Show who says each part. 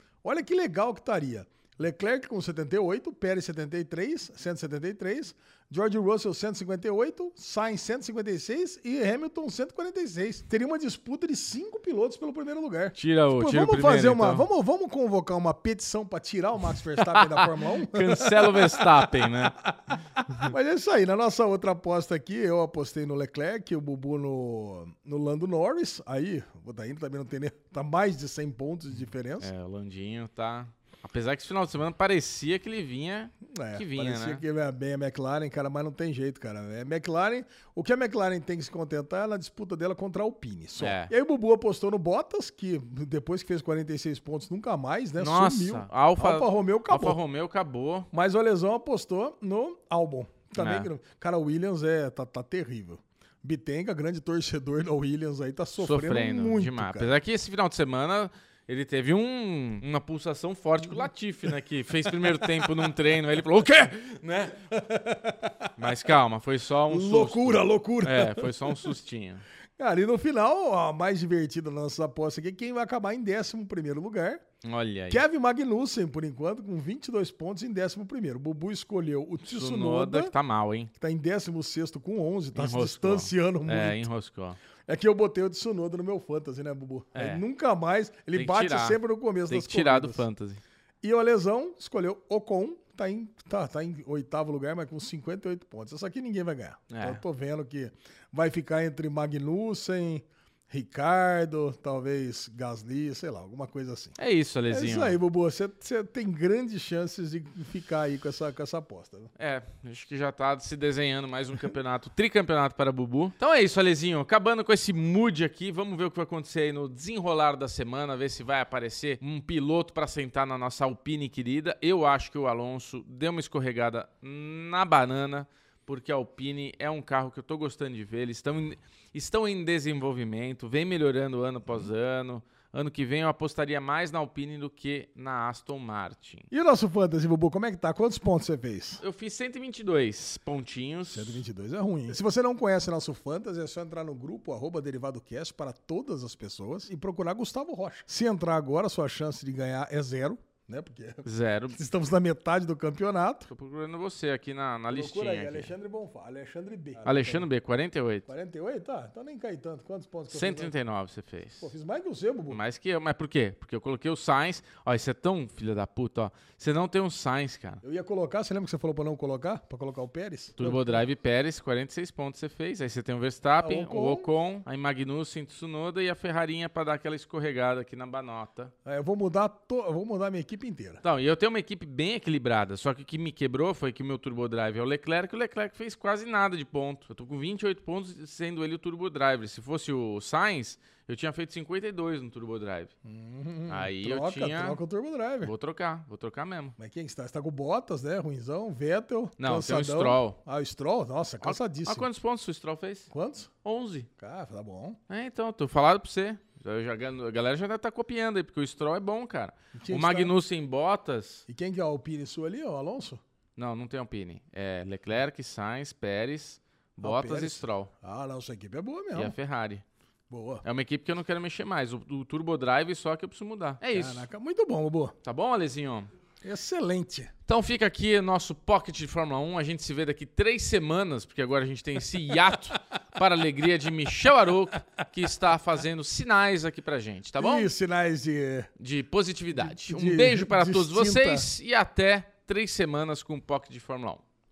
Speaker 1: Olha que legal que estaria. Leclerc com 78, Pérez 73, 173, George Russell 158, Sainz 156 e Hamilton 146. Teria uma disputa de cinco pilotos pelo primeiro lugar.
Speaker 2: Tira o,
Speaker 1: Pô,
Speaker 2: tira o
Speaker 1: Tipo, vamos
Speaker 2: primeiro,
Speaker 1: fazer uma,
Speaker 2: então.
Speaker 1: vamos, vamos convocar uma petição pra tirar o Max Verstappen da Fórmula 1?
Speaker 2: Cancela o Verstappen, né?
Speaker 1: Mas é isso aí. Na nossa outra aposta aqui, eu apostei no Leclerc, o Bubu no, no Lando Norris. Aí, o Daíno também não tem nem. Tá mais de 100 pontos de diferença.
Speaker 2: É, o Landinho tá... Apesar que esse final de semana parecia que ele vinha...
Speaker 1: É,
Speaker 2: que vinha,
Speaker 1: parecia
Speaker 2: né?
Speaker 1: que ia bem a McLaren, cara, mas não tem jeito, cara. É McLaren, o que a McLaren tem que se contentar é na disputa dela contra a Alpine, só.
Speaker 2: É.
Speaker 1: E aí o Bubu apostou no Bottas, que depois que fez 46 pontos, nunca mais, né?
Speaker 2: Nossa,
Speaker 1: Sumiu.
Speaker 2: Alfa-
Speaker 1: Alfa Romeo acabou.
Speaker 2: Alfa Romeo acabou.
Speaker 1: Mas o Alesão apostou no Albon. Também,
Speaker 2: É.
Speaker 1: que não- Cara, o Williams é, tá, tá terrível. Bitenga, grande torcedor do Williams aí, tá sofrendo,
Speaker 2: sofrendo,
Speaker 1: muito,
Speaker 2: demais.
Speaker 1: cara.
Speaker 2: Apesar que esse final de semana ele teve um- uma pulsação forte com o Latifi, né? Que fez primeiro tempo num treino, aí ele falou, o quê? Né? Mas calma, foi só um
Speaker 1: loucura,
Speaker 2: susto.
Speaker 1: loucura.
Speaker 2: É, foi só um sustinho.
Speaker 1: Cara, e no final, a mais divertida da nossa aposta aqui, quem vai acabar em 11 lugar?
Speaker 2: Olha aí.
Speaker 1: Kevin Magnussen, por enquanto, com 22 pontos em 11. Bubu escolheu o
Speaker 2: Tsunoda
Speaker 1: Tsunoda,
Speaker 2: que tá mal, hein?
Speaker 1: que tá em 16 com 11, tá se
Speaker 2: Enroscou.
Speaker 1: distanciando Tá muito.
Speaker 2: É, enroscou.
Speaker 1: É que eu botei o Tsunoda no meu fantasy, né, Bubu?
Speaker 2: É.
Speaker 1: Aí nunca mais, ele
Speaker 2: Tem que
Speaker 1: bate
Speaker 2: tirar.
Speaker 1: sempre no começo
Speaker 2: Tem
Speaker 1: das
Speaker 2: que tirar do
Speaker 1: corridas.
Speaker 2: fantasy.
Speaker 1: E o Alesão escolheu Ocon, tá em, tá, tá em oitavo lugar, mas com 58 pontos. Essa aqui ninguém vai ganhar.
Speaker 2: É.
Speaker 1: Então eu tô vendo que vai ficar entre Magnussen, Ricardo, talvez Gasly, sei lá, alguma coisa assim.
Speaker 2: É isso,
Speaker 1: É
Speaker 2: Alezinho.
Speaker 1: isso aí, Bubu. Você você tem grandes chances de ficar aí com essa, com essa aposta. né?
Speaker 2: É, acho que já tá se desenhando mais um campeonato, tricampeonato para Bubu. Então é isso, Alezinho. Acabando com esse mood aqui, vamos ver o que vai acontecer aí no desenrolar da semana, ver se vai aparecer um piloto para sentar na nossa Alpine querida. Eu acho que o Alonso deu uma escorregada na banana, porque a Alpine é um carro que eu tô gostando de ver. Eles estão em, estão em desenvolvimento, vem melhorando ano após ano. Ano que vem eu apostaria mais na Alpine do que na Aston Martin.
Speaker 1: E o nosso fantasy, Bubu, como é que tá? Quantos pontos você fez?
Speaker 2: Eu fiz 122 pontinhos.
Speaker 1: 122 é ruim. hein? Se você não conhece nosso Fantasy, é só entrar no grupo arroba DerivadoCast para todas as pessoas e procurar Gustavo Rocha. Se entrar agora, sua chance de ganhar é zero, né? Porque
Speaker 2: Zero.
Speaker 1: estamos na metade do campeonato.
Speaker 2: Tô procurando você aqui na, na listinha.
Speaker 1: Procura aí,
Speaker 2: aqui. Alexandre...
Speaker 1: Alexandre Bonfá, Alexandre B.
Speaker 2: B, 48.
Speaker 1: 48? Tá, então nem cai tanto. Quantos pontos que eu fiz?
Speaker 2: 139 você fez.
Speaker 1: Pô, fiz mais que você, Bubu.
Speaker 2: Mais que eu. Mas por quê? Porque eu coloquei o Sainz. Ó, isso é tão filho da puta, ó. Você não tem um Sainz, cara.
Speaker 1: Eu ia colocar, você lembra que você falou pra não colocar? Pra colocar o Pérez?
Speaker 2: Turbo Drive Pérez, 46 pontos você fez. Aí você tem o Verstappen,
Speaker 1: Ah, Ocon.
Speaker 2: o Ocon, aí Magnussen, Tsunoda e a Ferrarinha pra dar aquela escorregada aqui na banota.
Speaker 1: É, eu vou mudar, to- eu vou mudar minha equipe equipe inteira.
Speaker 2: Então, e eu tenho uma equipe bem equilibrada, só que o que me quebrou foi que o meu Turbo Drive é o Leclerc e o Leclerc fez quase nada de ponto. Eu tô com 28 pontos, sendo ele o Turbo Driver. Se fosse o Sainz, eu tinha feito 52 no Turbo Drive.
Speaker 1: Hum,
Speaker 2: Aí eu
Speaker 1: troca,
Speaker 2: tinha-
Speaker 1: troca o Turbo Drive.
Speaker 2: Vou trocar, vou trocar mesmo.
Speaker 1: Mas quem que está? Você tá com o Bottas, né? Ruinzão, Vettel,
Speaker 2: Não, tem o
Speaker 1: cansadão.
Speaker 2: Stroll.
Speaker 1: Ah, o Stroll? Nossa, cansadíssimo.
Speaker 2: Olha quantos pontos o Stroll fez?
Speaker 1: Quantos?
Speaker 2: 11.
Speaker 1: Cara, tá bom.
Speaker 2: É, então, tô falado pra você. Eu já- a galera já deve tá copiando aí, porque o Stroll é bom, cara.
Speaker 1: quem
Speaker 2: o
Speaker 1: está?
Speaker 2: Magnussen Bottas.
Speaker 1: E quem que é o Alpine sua ali, ó, Alonso?
Speaker 2: Não, não tem Alpine. É Leclerc, Sainz, Pérez, Bottas
Speaker 1: Pérez.
Speaker 2: e Stroll.
Speaker 1: Ah, não, sua equipe é boa mesmo.
Speaker 2: E a Ferrari.
Speaker 1: Boa.
Speaker 2: É uma equipe que eu não quero mexer mais. O, o Turbo Drive só que eu preciso mudar. É isso.
Speaker 1: Caraca, muito bom, boa.
Speaker 2: Tá bom, Alezinho?
Speaker 1: Excelente.
Speaker 2: Então fica aqui nosso Pocket de Fórmula 1. A gente se vê daqui três semanas, porque agora a gente tem esse hiato para a alegria de Michel Arouca, que está fazendo sinais aqui pra gente, tá bom?
Speaker 1: E sinais de
Speaker 2: De positividade. Um
Speaker 1: De-
Speaker 2: beijo para todos
Speaker 1: distinta.
Speaker 2: vocês e até três semanas com o Pocket de Fórmula